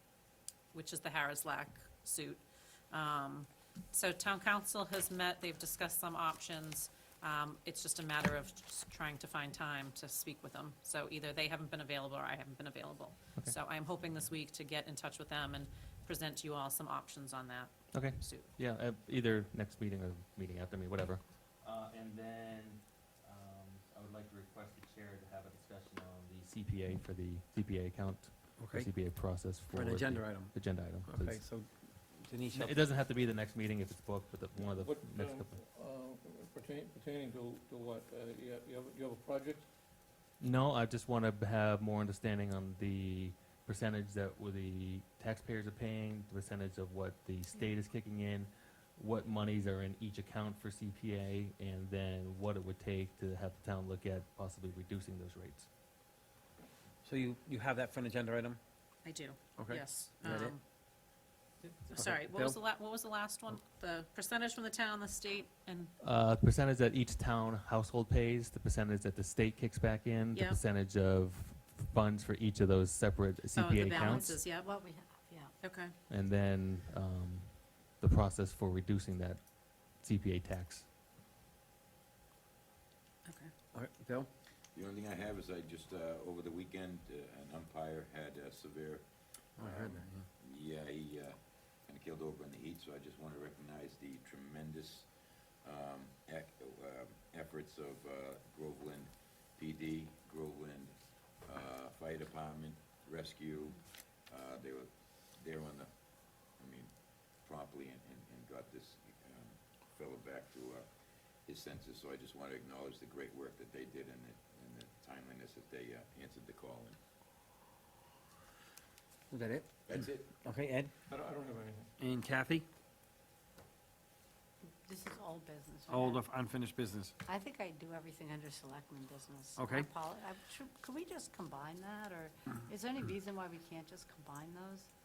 which is the Harris Lack suit. Um, so town council has met, they've discussed some options. Um, it's just a matter of just trying to find time to speak with them. So either they haven't been available or I haven't been available. Okay. So I'm hoping this week to get in touch with them and present you all some options on that Okay, suit. Yeah, uh, either next meeting or meeting after me, whatever. Uh, and then, um, I would like to request the chair to have a discussion on the CPA for the CPA account, the Okay, CPA process for. for an the agenda item. Agenda item. Okay, please. so Denise, N- It doesn't have to be the next meeting if it's booked, but the, one of the What, next um, couple. uh, pertain- Pertaining to, to what? Uh, You have- you have, you have a project? No, I just want to have more understanding on the percentage that w- the taxpayers are paying, the percentage of what the state is kicking in, what monies are in each account for CPA, and then what it would take to have the town look at possibly reducing those rates. so you, you have that for an agenda item? I do. Okay. Yes. Is that it? um, Sorry, what was the la, what was the last one? The percentage from the town, the state, and, Uh, percentage that each town household pays, the percentage that the state kicks back in, the Yeah. percentage of funds for each of those separate oh, the CPA accounts, balances, yeah, What we have, yeah. okay. and then, um, the process for reducing that CPA tax. All right, Bill? The only thing I have is I just, uh, over the weekend, uh, an umpire had a severe, Oh, um, I heard that, yeah, he kind of killed over in the heat, so I just want to recognize the tremendous um, ec- um, efforts of uh, Groveland PD, Groveland uh, Fire Department, Rescue. Uh, They were there on the, I mean, promptly and and- and got this um, fellow back to uh, his senses. So I just want to acknowledge the great work that they did and the and the timeliness that they uh, answered the call. Is And that it? That's it. Okay, Ed I don't, I don't have anything. and Kathy? This is old business. right? Old or unfinished business? I think I do everything under selectmen business. I Okay. apol- I- should- Could we just combine that, or is there any reason why we can't just combine those?